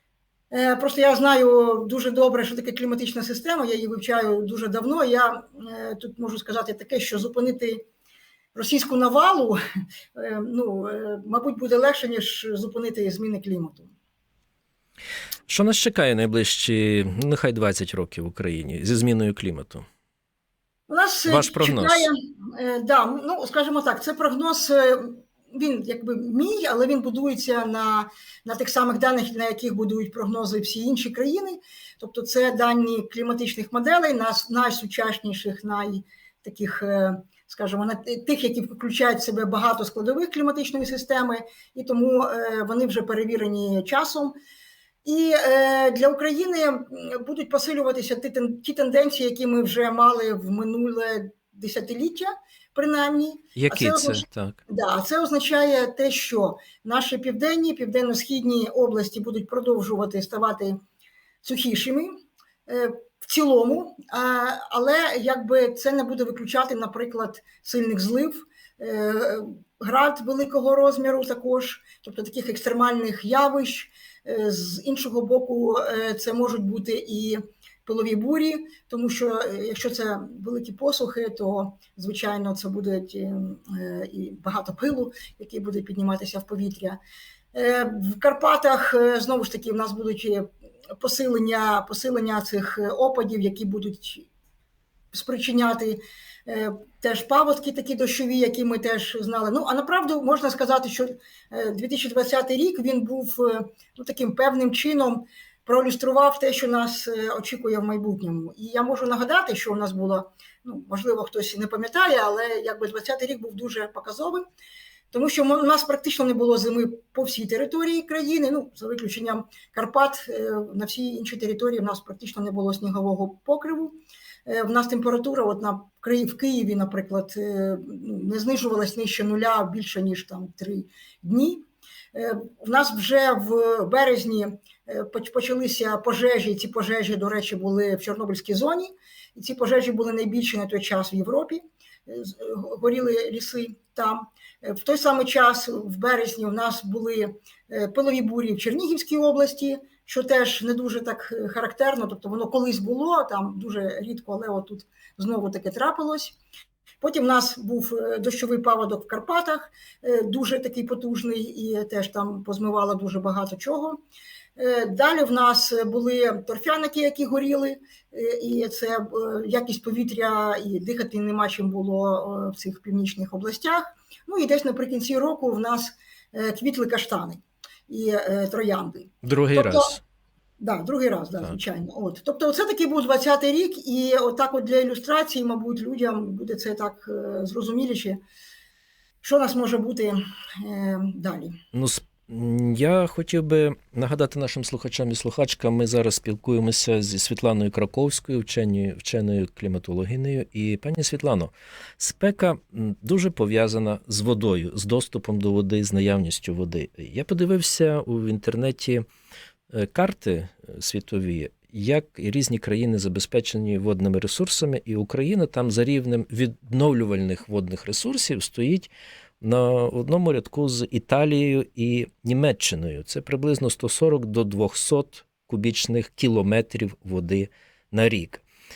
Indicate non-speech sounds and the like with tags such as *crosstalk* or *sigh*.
просто я знаю дуже добре, що таке кліматична система. Я її вивчаю дуже давно. Я е, тут можу сказати таке, що зупинити російську навалу, *laughs* е, ну, е, мабуть, буде легше, ніж зупинити зміни клімату. Що нас чекає найближчі, ну, нехай 20 років в Україні зі зміною клімату? У нас е, Ваш прогноз. чекає, е, да, ну скажімо так, це прогноз. Він якби мій, але він будується на, на тих самих даних, на яких будують прогнози всі інші країни. Тобто, це дані кліматичних моделей, нас найсучасніших, най таких, е, скажімо, на тих, які включають в себе багато складових кліматичної системи, і тому е, вони вже перевірені часом. І е, для України будуть посилюватися ті тенденції, які ми вже мали в минуле десятиліття, принаймні. Які це це? означ- Так. Да, це означає те, що наші південні, південно-східні області будуть продовжувати ставати сухішими е, в цілому, а, але якби це не буде виключати, наприклад, сильних злив, е, град великого розміру також, тобто таких екстремальних явищ. Е, З іншого боку, це можуть бути і пилові бурі, тому що е, якщо це великі посухи, то звичайно це буде і багато пилу, який буде підніматися в повітря. Е, В Карпатах е, знову ж таки в нас будуть е, посилення, посилення цих е, опадів, які будуть спричиняти е, теж паводки такі дощові, які ми теж знали. Ну а направду можна сказати, що е, 2020 рік він був е, ну, таким певним чином проілюстрував те, що нас е, очікує в майбутньому. І я можу нагадати, що у нас було, ну можливо, хтось не пам'ятає, але якби 20 рік був дуже показовим. Тому що у нас практично не було зими по всій території країни, ну за виключенням Карпат, е, на всій іншій території в нас практично не було снігового покриву. Е, В нас температура, от на в Києві, наприклад, ну, не знижувалась нижче нуля більше ніж там три дні. В нас вже в березні почалися пожежі. Ці пожежі, до речі, були в Чорнобильській зоні, і ці пожежі були найбільші на той час в Європі. Е, е, Горіли ліси там. Е, В той самий час, в березні, у нас були е, пилові бурі в Чернігівській області, що теж не дуже так е, характерно. Тобто воно колись було там дуже рідко, але отут знову таке трапилось. Потім в нас був е, дощовий паводок в Карпатах, е, дуже такий потужний, і теж там позмивало дуже багато чого. Е, Далі в нас були торфяники, які горіли, е, і це е, якість повітря, і дихати нема чим було в цих північних областях. Ну і десь наприкінці року в нас квітли каштани і троянди. Другий Тобто- раз. Да, другий раз, да, Так. звичайно. От. Тобто, це такий був 20-й рік, і отак от для ілюстрації, мабуть, людям буде це так зрозуміліше. Що нас може бути е, далі? Ну, я хотів би нагадати нашим слухачам і слухачкам, ми зараз спілкуємося зі Світланою Краковською, вченою, вченою кліматологинею. І пані Світлано, спека дуже пов'язана з водою, з доступом до води, з наявністю води. Я подивився у інтернеті е, карти е, світові, як різні країни забезпечені водними ресурсами, і Україна там за рівнем відновлювальних водних ресурсів стоїть на одному рядку з Італією і Німеччиною. Це приблизно 140 до 200 кубічних кілометрів води на рік.